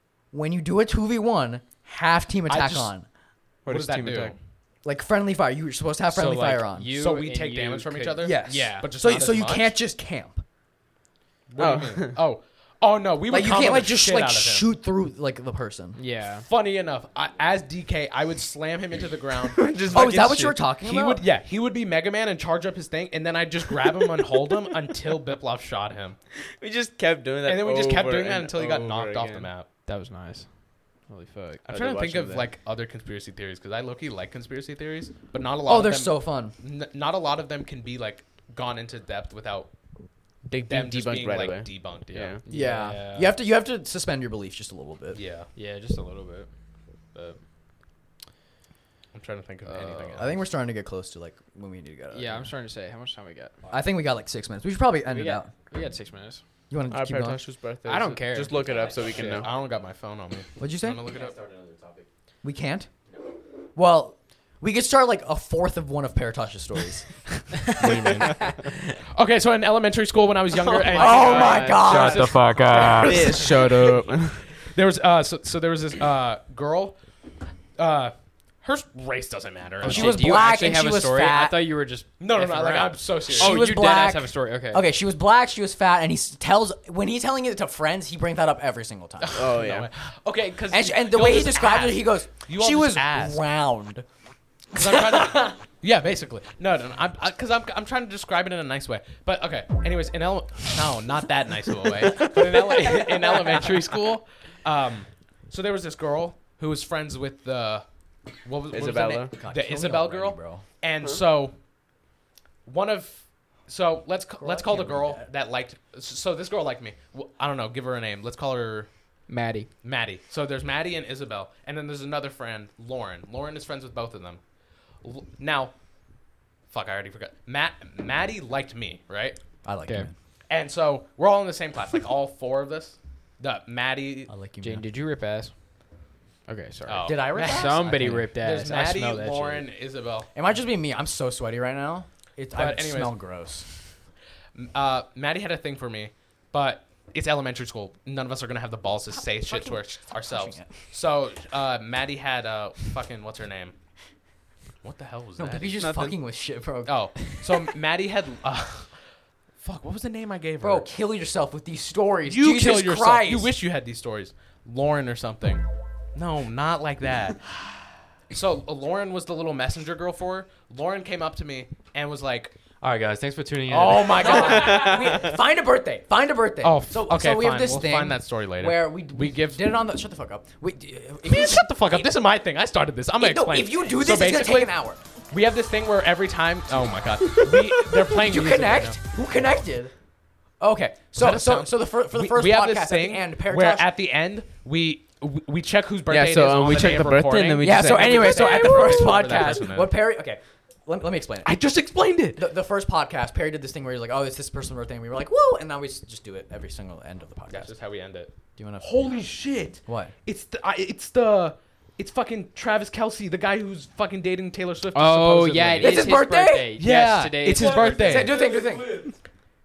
When you do a two v one, have team attack just- on. What does that do? Like friendly fire, you're supposed to have friendly so, like, fire on. You so we and take you damage from each could- other. yes. Yeah. But just so not so as you much? can't just camp. What do you mean? oh. Oh no, we would Like you can't combo like the just shit like out of him. shoot through like the person. Yeah. Funny enough, I, as DK, I would slam him into the ground. Just Oh, like is it's that what shit. you were talking he about? would, yeah, he would be Mega Man and charge up his thing, and then I'd just grab him and hold him until Biplov shot him, We just kept doing that, and then we just kept over doing that and until he got over knocked off the again. map. That was nice. Holy fuck. I'm I trying did to think watch him of then. like other conspiracy theories because I low-key like conspiracy theories, but not a lot. Oh, of they're them, so fun. n- not a lot of them can be like gone into depth without They them just debunked being right like away. debunked. Yeah, Yeah. Yeah. you have to you have to suspend your belief just a little bit. yeah. Yeah, just a little bit. But I'm trying to think of anything. Else. Uh, I think we're starting to get close to like when we need to get. out of yeah, here. I'm starting to say how much time we got. I think we got like six minutes. We should probably end We it got, out. we got six minutes. You want to Our keep going? Paratosh's birthday. I don't so care. Just look it up so we can Shit, know. I don't got my phone on me. What'd you say? I'm gonna look it up. Start another topic. We can't. Well, we could start like a fourth of one of Paratosh's stories. Okay, so in elementary school when I was Oh younger, and- my god! the fuck up. Shut up. There was uh, so, so there was this uh, girl. Uh, her race doesn't matter. Oh, She Shit, was do you black actually and have she a was story? I fat. thought you were just no, no, effing no. Like around. I'm so serious. She oh, was you dead black. ass have a story. Okay. Okay, she was black. She was fat, and he s- tells when he's telling it to friends, he brings that up every single time. Oh No yeah. way. Okay, because And, she, and the way he describes it, he goes, You all "She just was ass." round." I'm trying to, Yeah, basically. No, no, no. I'm, I, cause I'm, I'm trying to describe it in a nice way. But okay. Anyways, in ele- no, not that nice of a way. But in, ele- in elementary school, um, so there was this girl who was friends with the what was, what was her name? Isabella. God, kill the me Isabel already, girl, bro. And so one of so let's ca- let's I call the can't believe girl that. liked. So this girl liked me. Well, I don't know. Give her a name. Let's call her Maddie. Maddie. So there's Maddie and Isabel, and then there's another friend, Lauren. Lauren is friends with both of them. L- Now, fuck, I already forgot. Matt, Maddie liked me, right? I like you. Okay. man. And so we're all in the same class, like all four of us. The Maddie, I like you. Jane, man. did you rip ass? Okay, sorry. Oh. Did I rip ass? Somebody I think- ripped ass. there's I Maddie, smell that Lauren, shit. Isabel. It might just be me. I'm so sweaty right now. It, I But anyways- smell gross. Uh, Maddie had a thing for me, but it's elementary school. None of us are gonna have the balls to say shit to our, ourselves. pushing it. So uh, Maddie had uh, fucking what's her name? What the hell was No, that? Bippy's just fucking with shit, bro. Oh, so Maddie had. Uh, fuck, what was the name I gave Bro, her? kill yourself with these stories. you Jesus kill yourself. Christ. You wish you had these stories, Lauren or something. No, not like that. so uh, Lauren was the little messenger girl for her. Lauren came up to me and was like, All right, guys, thanks for tuning in. Oh my god! We- find a birthday. Find a birthday. "Oh, so okay, so we fine. have this we'll thing find that story later." where we we give. did it on the shut the fuck up. We, uh, if you- Please shut the fuck up. This is my thing. I started this. I'm gonna no, explain. if you do So this, it's gonna basically, take an hour. We have this thing where every time. Oh my god. We, they're playing. Did you music right now. connect? Who connected? Okay, so that a so sound? so the fir- for the we, first we podcast have this at thing the end, where Paratosh- at the end we we- we check whose birthday so, it is um, on we the check day the of birthday and recording. then we yeah. So Happy anyway, so at the first Whatever that person podcast, is. what Perry? Okay, let, me- let me explain it. I just explained it. the, the first podcast, Perry did this thing where he was like, "Oh, it's this person's birthday," and we were like, "Whoa!" And now we s- just do it every single end of the That's podcast. just how we end it. do you want to? Holy shit! What? It's the I, it's the it's fucking Travis Kelsey, the guy who's fucking dating Taylor Swift. Oh supposedly. yeah, it It's is his birthday? yeah. yes, today it's is his birthday. Say, do the thing, do the thing.